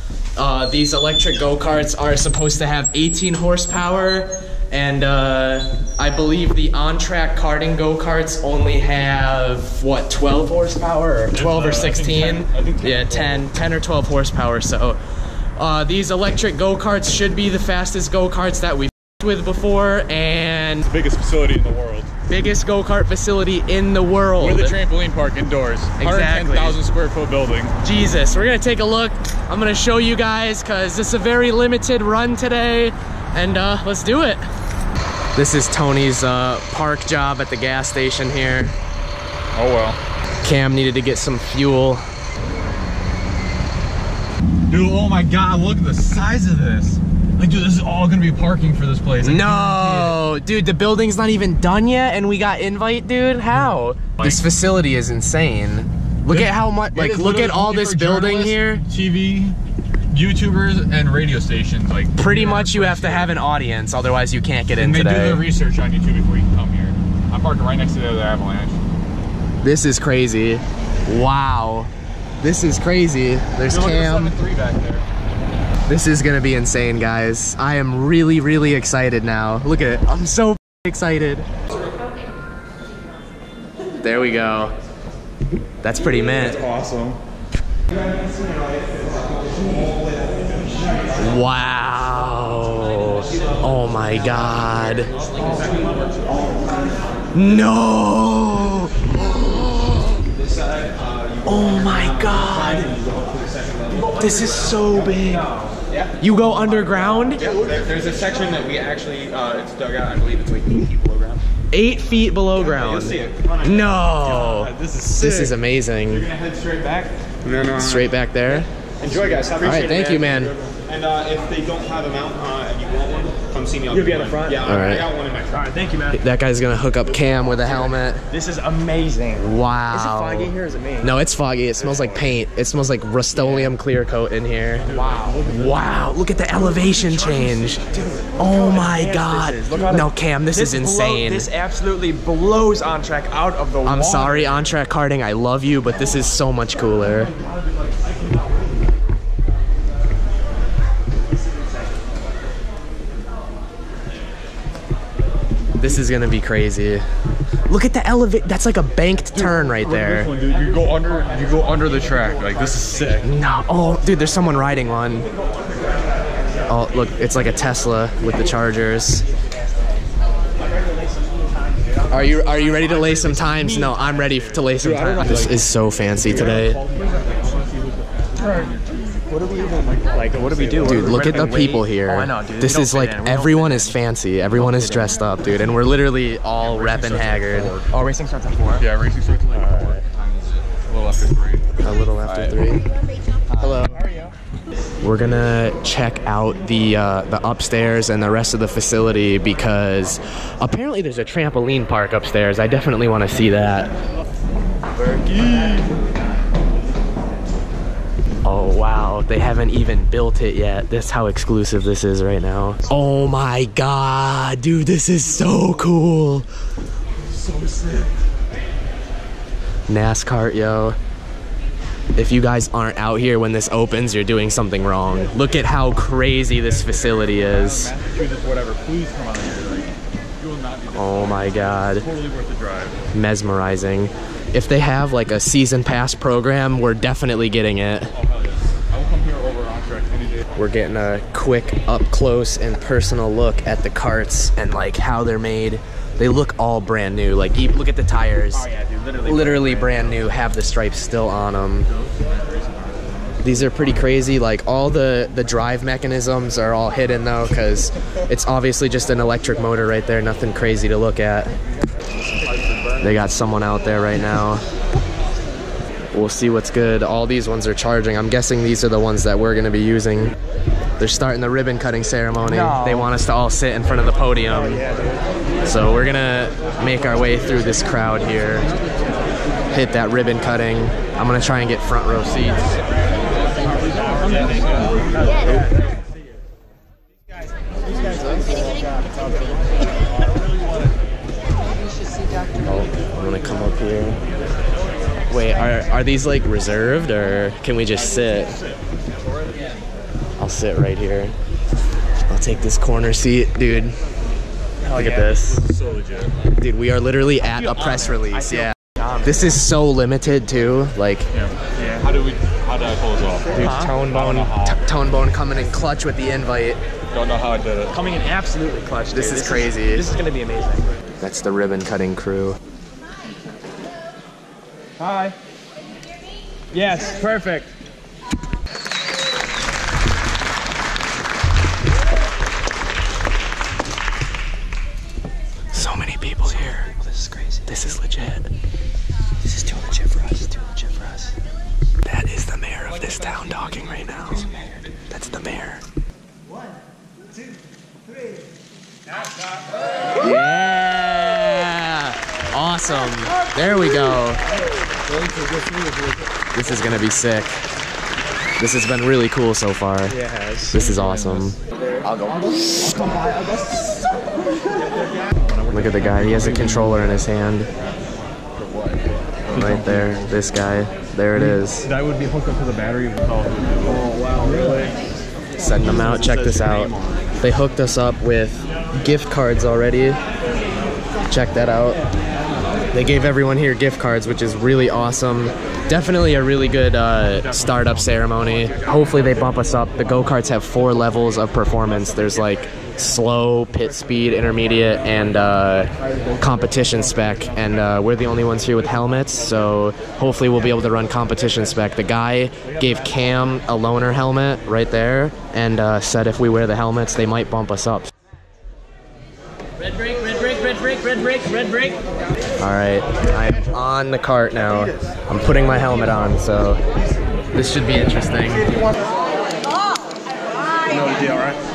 uh, these electric go karts are supposed to have 18 horsepower, and uh, I believe the on track karting go karts only have what 12 horsepower or 12 or uh, I think 16? 10 I think 10 yeah, 10, 10 or 12 horsepower. So uh, these electric go karts should be the fastest go karts that we've with before and the Biggest facility in the world. biggest go kart facility in the world. With a trampoline park indoors. Exactly. 110,000 square foot building. Jesus, we're gonna take a look. I'm gonna show you guys because this is a very limited run today, and uh, let's do it. This is Tony's uh, park job at the gas station here. Oh well. Cam needed to get some fuel. Dude, oh my god, look at the size of this. Like, dude, this is all gonna be parking for this place. I No, dude, the building's not even done yet, and we got invite, dude. How? This facility is insane. Look It- at how much. Like, look at all this building here. TV, YouTubers, and radio stations. Like, Pretty much, you have to have an audience, otherwise you can't get in And they today. do the research on YouTube before you come here. I'm parking right next to the other avalanche. This is crazy. Wow. This is crazy. There's Cam. there. This is gonna be insane, guys. I am really, really excited now. Look at it. I'm so excited. There we go. That's pretty mint. Awesome. Wow. Oh my god. No. Oh my god. This is so big. You go underground? There, there's a section that we actually, uh, it's dug out, I believe it's like eight feet below ground. Eight feet below ground. You'll see it. Come on in. No. This is sick. This is amazing. You're gonna head straight back. No, no. Straight back there. Enjoy, guys. Appreciate right, it, thank you, man. And uh, if they don't have a mount uh, and you want one, come see me. I'll You'll give be you on the front? Yeah, all right. I got one in my All truck. right, thank you, man. That guy's gonna hook up Cam with a helmet. This is amazing. Wow. Is it foggy in here? or Is it me? No, it's foggy. It smells like paint. It smells like Rust-Oleum clear coat in here. Wow. Wow, look at the elevation change. Dude, Oh my god. Look how No, Cam, this is blow- insane. this absolutely blows on track out of the I'm water. sorry, on track karting. I love you, but this is so much cooler. This is gonna be crazy. Look at the elevate. That's like a banked turn right there. one, dude, you go under, you go under the track. Like, this is sick. No, oh, dude, there's someone riding one. Oh, look, it's like a Tesla with the chargers. Are you are you ready to lay some times? No, I'm ready to lay some times. This is so fancy today. Like, what do we do? Dude, We're look at the wait- people here. Oh, I know, dude. This is like fit in. We don't everyone is fancy. Everyone is dressed up, dude, and we're literally all rep and haggard. Oh, racing starts at four. Yeah, racing starts at like four. Time is a little after three. A little after three. Hello. How are you? We're gonna check out the uh, the upstairs and the rest of the facility because apparently there's a trampoline park upstairs. I definitely want to see that. Oh wow, they haven't even built it yet. That's how exclusive this is right now. Oh my god, dude, this is so cool. So sick. NASKART, yo. If you guys aren't out here when this opens, you're doing something wrong. Look at how crazy this facility is. Oh my god. Mesmerizing. If they have like a season pass program, we're definitely getting it. We're getting a quick up close and personal look at the carts and like how they're made. They look all brand new. Like look at the tires. Oh yeah, dude. Literally. Literally brand new, have the stripes still on them. These are pretty crazy. Like all the the drive mechanisms are all hidden though, because it's obviously just an electric motor right there. Nothing crazy to look at. They got someone out there right now. We'll see what's good. All these ones are charging. I'm guessing these are the ones that we're gonna be using. They're starting the ribbon cutting ceremony. No. They want us to all sit in front of the podium. Oh, so we're gonna make our way through this crowd here, hit that ribbon cutting. I'm gonna try and get front row seats. Oh, I'm gonna come up here. Wait, are are these like reserved or can we just sit? I'll sit right here. I'll take this corner seat, dude. Look at this. Dude, we are literally at a press release. Yeah. This is so limited too. Like, Yeah. How do we? How do I pull this off? dude, uh-huh. Tone Bone, T- Tone Bone coming in clutch with the invite. Don't know how I did it. Coming in absolutely clutch. This dude. is crazy. this is gonna be amazing. That's the ribbon cutting crew. Hi. Yes, perfect. So many people here. This is crazy. This is legit. This is too legit for us. Too legit for us. That is the mayor of this town talking right now. That's the mayor. Yeah! Awesome. There we go. This is gonna be sick. This has been really cool so far. Yeah, it has. This is awesome. Look at the guy. He has a controller in his hand. Right there. This guy. There it is. That would be hooked up to the battery. Oh wow, really? Send them out. Check this out. They hooked us up with gift cards already. Check that out. They gave everyone here gift cards, which is really awesome. Definitely a really good uh, startup ceremony. Hopefully, they bump us up. The go karts have four levels of performance. There's like slow, pit speed, intermediate, and uh, competition spec. And uh, we're the only ones here with helmets, so hopefully, we'll be able to run competition spec. The guy gave Cam a loaner helmet right there and uh, said if we wear the helmets, they might bump us up. Red brake, red brake, red brake, red brake, red brake. All right, I'm on the cart now. I'm putting my helmet on, so this should be interesting. You know the deal, right?